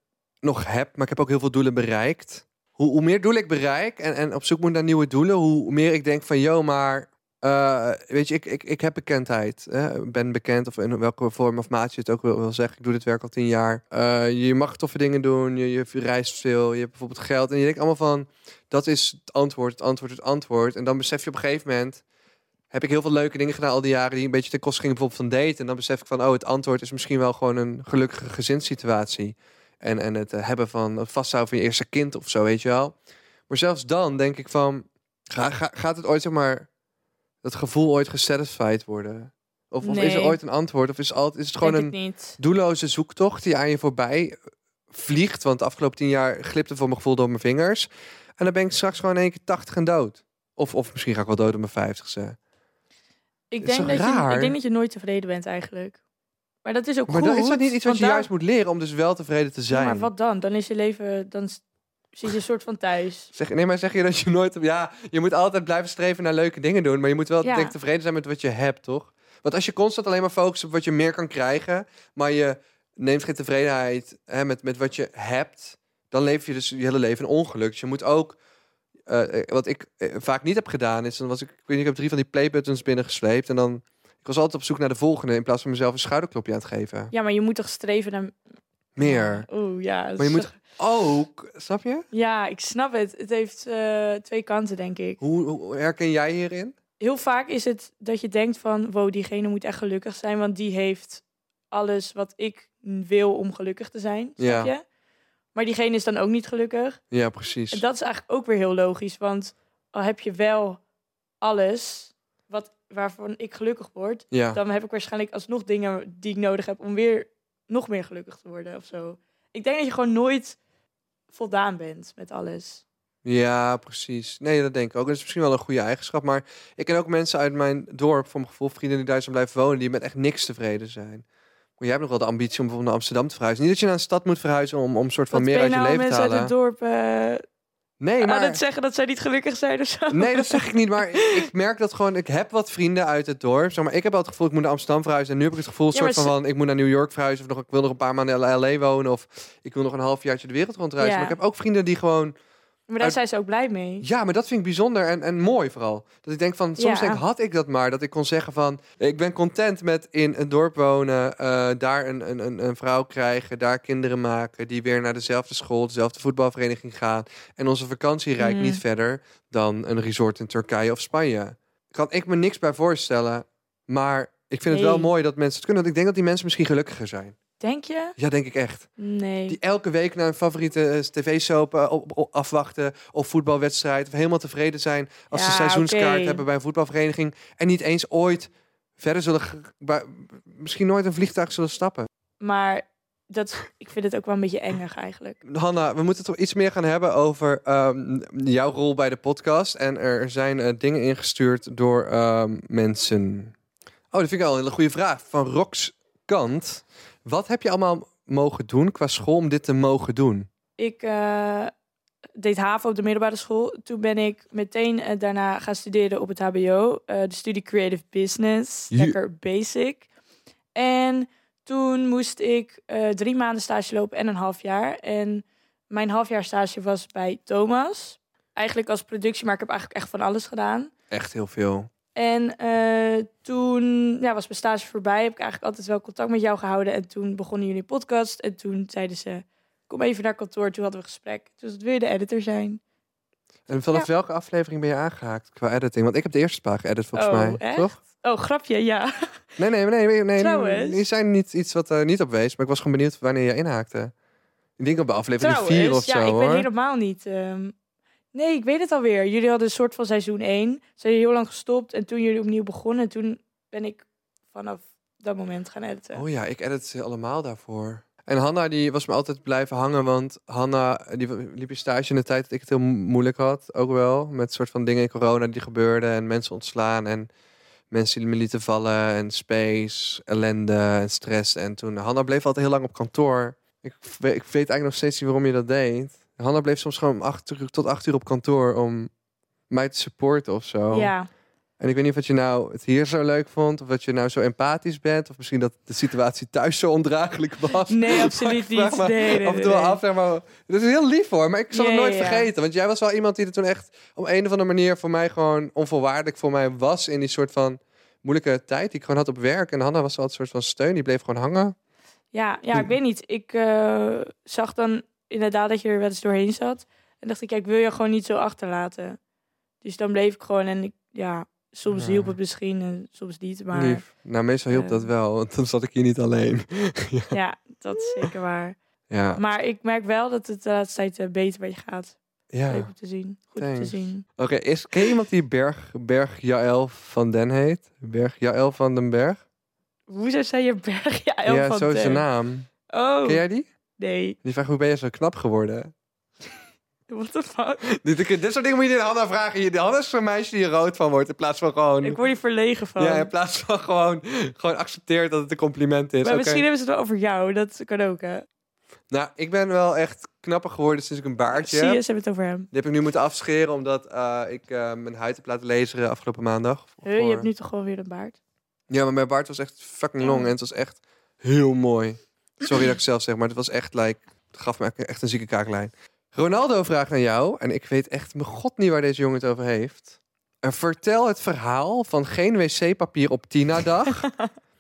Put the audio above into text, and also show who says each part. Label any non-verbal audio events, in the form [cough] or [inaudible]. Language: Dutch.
Speaker 1: nog heb, maar ik heb ook heel veel doelen bereikt. Hoe, hoe meer doelen ik bereik en, en op zoek moet naar nieuwe doelen, hoe meer ik denk van, yo, maar eh, weet je, ik, ik, ik heb bekendheid. Hè? Ben bekend, of in welke vorm of maat je het ook wil, wil zeggen. Ik doe dit werk al tien jaar. Eh, je mag toffe dingen doen, je, je reist veel, je hebt bijvoorbeeld geld. En je denkt allemaal van, dat is het antwoord, het antwoord, het antwoord. En dan besef je op een gegeven moment, heb ik heel veel leuke dingen gedaan al die jaren die een beetje ten koste gingen bijvoorbeeld van daten. En dan besef ik van, oh, het antwoord is misschien wel gewoon een gelukkige gezinssituatie. En, en het eh, hebben van het vasthouden van je eerste kind of zo, weet je wel. Maar zelfs dan denk ik van, ga, ga- gaat het ooit, zeg maar, dat gevoel ooit gesatisfied worden? Of, of is er
Speaker 2: Nee.
Speaker 1: ooit een antwoord? Of is, het altijd, is het gewoon
Speaker 2: denk
Speaker 1: een
Speaker 2: ik niet.
Speaker 1: doelloze zoektocht die aan je voorbij eh, vliegt. Want de afgelopen tien jaar glipte voor mijn gevoel door mijn vingers. En dan ben ik straks gewoon in één keer tachtig en dood. Of, of misschien ga ik wel dood op mijn vijftigste.
Speaker 2: Ik
Speaker 1: Het is
Speaker 2: denk,
Speaker 1: toch
Speaker 2: dat je,
Speaker 1: raar?
Speaker 2: ik denk dat je nooit tevreden bent eigenlijk. Maar dat is ook
Speaker 1: Maar
Speaker 2: goed.
Speaker 1: dan is dat niet iets wat
Speaker 2: want
Speaker 1: je
Speaker 2: daar-
Speaker 1: juist moet leren om dus wel tevreden te
Speaker 2: Ja,
Speaker 1: zijn?
Speaker 2: Maar wat dan? Dan is je leven... Dan s- zit je een soort van thuis.
Speaker 1: Zeg, nee, maar zeg je dat je nooit... Ja, je moet altijd blijven streven naar leuke dingen doen. Maar je moet wel
Speaker 2: Ja.
Speaker 1: denk ik, tevreden zijn met wat je hebt, toch? Want als je constant alleen maar focust op wat je meer kan krijgen... maar je neemt geen tevredenheid hè, met, met wat je hebt... dan leef je dus je hele leven in ongeluk. Dus je moet ook... eh, eh, wat ik eh, vaak niet heb gedaan is... Dan was ik, ik, weet niet, ik heb drie van die playbuttons binnengesleept... en dan... Ik was altijd op zoek naar de volgende... in plaats van mezelf een schouderklopje aan het geven.
Speaker 2: Ja, maar je moet toch streven naar...
Speaker 1: Meer.
Speaker 2: Oeh, ja. dat
Speaker 1: Maar je
Speaker 2: is
Speaker 1: moet
Speaker 2: toch-
Speaker 1: ook... Snap je?
Speaker 2: Ja, ik snap het. Het heeft eh, twee kanten, denk ik.
Speaker 1: Hoe, hoe herken jij hierin?
Speaker 2: heel vaak is het dat je denkt van, wow, diegene moet echt gelukkig zijn, want die heeft alles wat ik wil om gelukkig te zijn, snap
Speaker 1: Ja.
Speaker 2: je? Maar diegene is dan ook niet gelukkig.
Speaker 1: Ja, precies.
Speaker 2: En dat is eigenlijk ook weer heel logisch, want al heb je wel alles wat, waarvan ik gelukkig word,
Speaker 1: ja.
Speaker 2: dan heb ik waarschijnlijk alsnog dingen die ik nodig heb om weer nog meer gelukkig te worden of zo. Ik denk dat je gewoon nooit voldaan bent met alles.
Speaker 1: Ja, precies. Nee, dat denk ik ook. Dat is misschien wel een goede eigenschap. Maar ik ken ook mensen uit mijn dorp, voor mijn gevoel, vrienden die daar zijn blijven wonen, die met echt niks tevreden zijn. Maar jij hebt nog wel de ambitie om bijvoorbeeld naar Amsterdam te verhuizen. Niet dat je naar een stad moet verhuizen om, om een soort van
Speaker 2: Wat
Speaker 1: meer
Speaker 2: ben
Speaker 1: uit
Speaker 2: je
Speaker 1: je
Speaker 2: nou
Speaker 1: leven te
Speaker 2: mensen uit het
Speaker 1: halen.
Speaker 2: dorp eh,
Speaker 1: Nee,
Speaker 2: aan
Speaker 1: maar...
Speaker 2: het zeggen dat zij niet gelukkig zijn of zo?
Speaker 1: [laughs] Nee, dat zeg ik niet. Maar ik- ik merk dat gewoon. Ik heb wat vrienden uit het dorp. Zeg maar, ik heb al het gevoel, ik moet naar Amsterdam verhuizen. En nu heb ik het gevoel,
Speaker 2: Ja,
Speaker 1: soort
Speaker 2: maar
Speaker 1: van, van, ik moet naar New York verhuizen. Of nog, ik wil nog een paar maanden in LA wonen. Of ik wil nog een halfjaartje de wereld rondreizen.
Speaker 2: Ja.
Speaker 1: Maar ik heb ook vrienden die gewoon
Speaker 2: Maar daar
Speaker 1: Uit-
Speaker 2: zijn ze ook blij mee.
Speaker 1: Ja, maar dat vind ik bijzonder en, en mooi vooral. Dat ik denk van, soms
Speaker 2: Ja.
Speaker 1: denk, had ik dat maar. Dat ik kon zeggen van, ik ben content met in een dorp wonen, eh, daar een, een, een, een vrouw krijgen, daar kinderen maken, die weer naar dezelfde school, dezelfde voetbalvereniging gaan. En onze vakantie reikt
Speaker 2: Mm.
Speaker 1: niet verder dan een resort in Turkije of Spanje. Kan ik me niks bij voorstellen, maar ik vind het wel
Speaker 2: Nee.
Speaker 1: mooi dat mensen het kunnen. Want ik denk dat die mensen misschien gelukkiger zijn.
Speaker 2: Denk je?
Speaker 1: Ja, denk ik echt.
Speaker 2: Nee.
Speaker 1: Die elke week naar hun favoriete eh, tv-soap eh, op- op- afwachten. Of voetbalwedstrijd. Of helemaal tevreden zijn als ze
Speaker 2: Ja,
Speaker 1: seizoenskaart
Speaker 2: oké.
Speaker 1: hebben bij een voetbalvereniging. En niet eens ooit verder zullen... ge- bij- misschien nooit een vliegtuig zullen stappen.
Speaker 2: Maar dat, ik vind het ook wel een beetje engig eigenlijk.
Speaker 1: Hanna, we moeten het toch iets meer gaan hebben over ehm, jouw rol bij de podcast. En er zijn eh, dingen ingestuurd door ehm, mensen. Oh, dat vind ik al een hele goede vraag. Van Rox Kant. Wat heb je allemaal mogen doen qua school om dit te mogen doen?
Speaker 2: Ik eh, deed HAVO op de middelbare school. Toen ben ik meteen eh, daarna gaan studeren op het HBO. eh, de studie Creative Business.
Speaker 1: Ju-
Speaker 2: Lekker basic. En toen moest ik eh, drie maanden stage lopen en een half jaar. En mijn halfjaar stage was bij Thomas. Eigenlijk als productie, maar ik heb eigenlijk echt van alles gedaan.
Speaker 1: Echt heel veel.
Speaker 2: En eh, toen ja, was mijn stage voorbij. Heb ik eigenlijk altijd wel contact met jou gehouden. En toen begonnen jullie podcast. En toen zeiden ze, kom even naar kantoor. Toen hadden we een gesprek. Dus dat wil je de editor zijn.
Speaker 1: En vanaf welke aflevering ben je aangehaakt qua editing? Want ik heb de eerste paar geëdit volgens
Speaker 2: Oh,
Speaker 1: mij.
Speaker 2: echt?
Speaker 1: Toch?
Speaker 2: Oh, grapje, ja.
Speaker 1: Nee, nee, nee. nee, nee
Speaker 2: Trouwens.
Speaker 1: Je zei niet iets wat er niet op wees, maar ik was gewoon benieuwd wanneer je inhaakte. Ik denk op de aflevering
Speaker 2: Trouwens,
Speaker 1: 4 of
Speaker 2: ja,
Speaker 1: zo
Speaker 2: ik
Speaker 1: hoor.
Speaker 2: weet helemaal niet. ehm, nee, ik weet het alweer. Jullie hadden een soort van seizoen 1. Zijn jullie heel lang gestopt. En toen jullie opnieuw begonnen. En toen ben ik vanaf dat moment gaan editen.
Speaker 1: Oh ja, ik edit ze allemaal daarvoor. En Hanna die was me altijd blijven hangen, want Hanna eh, die liep in stage in de tijd dat ik het heel mo- moeilijk had, ook wel. Met soort van dingen in corona die gebeurden en mensen ontslaan en mensen die me lieten vallen en space, ellende en stress. En toen, Hanna bleef altijd heel lang op kantoor. Ik, we- ik weet eigenlijk nog steeds niet waarom je dat deed. Hanna bleef soms gewoon om acht uur, tot acht uur op kantoor om mij te supporten of zo.
Speaker 2: Ja.
Speaker 1: En ik weet niet of wat je nou het hier zo leuk vond, of dat je nou zo empathisch bent, of misschien dat de situatie thuis zo ondraaglijk was.
Speaker 2: Nee,
Speaker 1: Maar ik [laughs]
Speaker 2: absoluut
Speaker 1: vraag
Speaker 2: niet.
Speaker 1: me
Speaker 2: Nee, nee,
Speaker 1: af en toe wel
Speaker 2: nee, nee.
Speaker 1: af, zeg maar. Dat is heel lief hoor, maar ik zal het
Speaker 2: Ja,
Speaker 1: nooit
Speaker 2: ja, ja.
Speaker 1: vergeten. Want jij was wel iemand die er toen echt op een of andere manier voor mij gewoon onvoorwaardelijk voor mij was in die soort van moeilijke tijd die ik gewoon had op werk. En Hanna was altijd een soort van steun, die bleef gewoon hangen.
Speaker 2: Ja, ja, ik weet niet. Ik eh, zag dan inderdaad dat je er wel eens doorheen zat. En dacht ik, ja, ik wil je gewoon niet zo achterlaten. Dus dan bleef ik gewoon en ik, ja, soms
Speaker 1: Ja.
Speaker 2: hielp het misschien en soms niet. Maar
Speaker 1: Lief. Nou, meestal hielp
Speaker 2: eh,
Speaker 1: dat wel, want dan zat ik hier niet alleen.
Speaker 2: [laughs]
Speaker 1: [laughs]
Speaker 2: ja, dat is zeker waar.
Speaker 1: ja.
Speaker 2: Maar ik merk wel dat het de laatste tijd eh, beter bij je gaat. Leuk
Speaker 1: ja.
Speaker 2: om te zien. Goed om
Speaker 1: Thanks.
Speaker 2: te zien.
Speaker 1: Oké, is ken je iemand die Berg, Berg Jaël van Den heet? Berg Jaël van den Berg?
Speaker 2: Hoezo zei je Berg? Ja, Elf
Speaker 1: ja,
Speaker 2: van
Speaker 1: zo is
Speaker 2: Ten.
Speaker 1: zijn naam.
Speaker 2: Oh,
Speaker 1: Ken jij die?
Speaker 2: nee.
Speaker 1: Die vraagt, hoe ben je zo knap geworden?
Speaker 2: What the
Speaker 1: [laughs]
Speaker 2: fuck?
Speaker 1: Dit, dit dit soort dingen moet je aan Hanna vragen. Je- Hanna is zo'n meisje die er rood van wordt. In plaats van gewoon...
Speaker 2: Ik word hier verlegen van.
Speaker 1: ja, in plaats van gewoon, gewoon accepteert dat het een compliment is.
Speaker 2: maar
Speaker 1: Oké.
Speaker 2: misschien hebben ze het wel over jou. Dat kan ook, hè?
Speaker 1: Nou, ik ben wel echt knapper geworden sinds ik een baardje
Speaker 2: Zie je, ze
Speaker 1: heb.
Speaker 2: hebben het over hem.
Speaker 1: Die heb ik nu moeten afscheren omdat eh, ik eh, mijn huid heb laten laseren afgelopen maandag.
Speaker 2: Huh, je
Speaker 1: Voor-
Speaker 2: hebt nu toch gewoon weer een baard?
Speaker 1: Ja, maar mijn baard was echt fucking long en het was echt heel mooi. Sorry dat ik het zelf zeg, maar het was echt, like, het gaf me echt een zieke kaaklijn. Ronaldo vraagt aan jou, en ik weet echt mijn god niet waar deze jongen het over heeft. En vertel het verhaal van geen wc-papier op Tina-dag.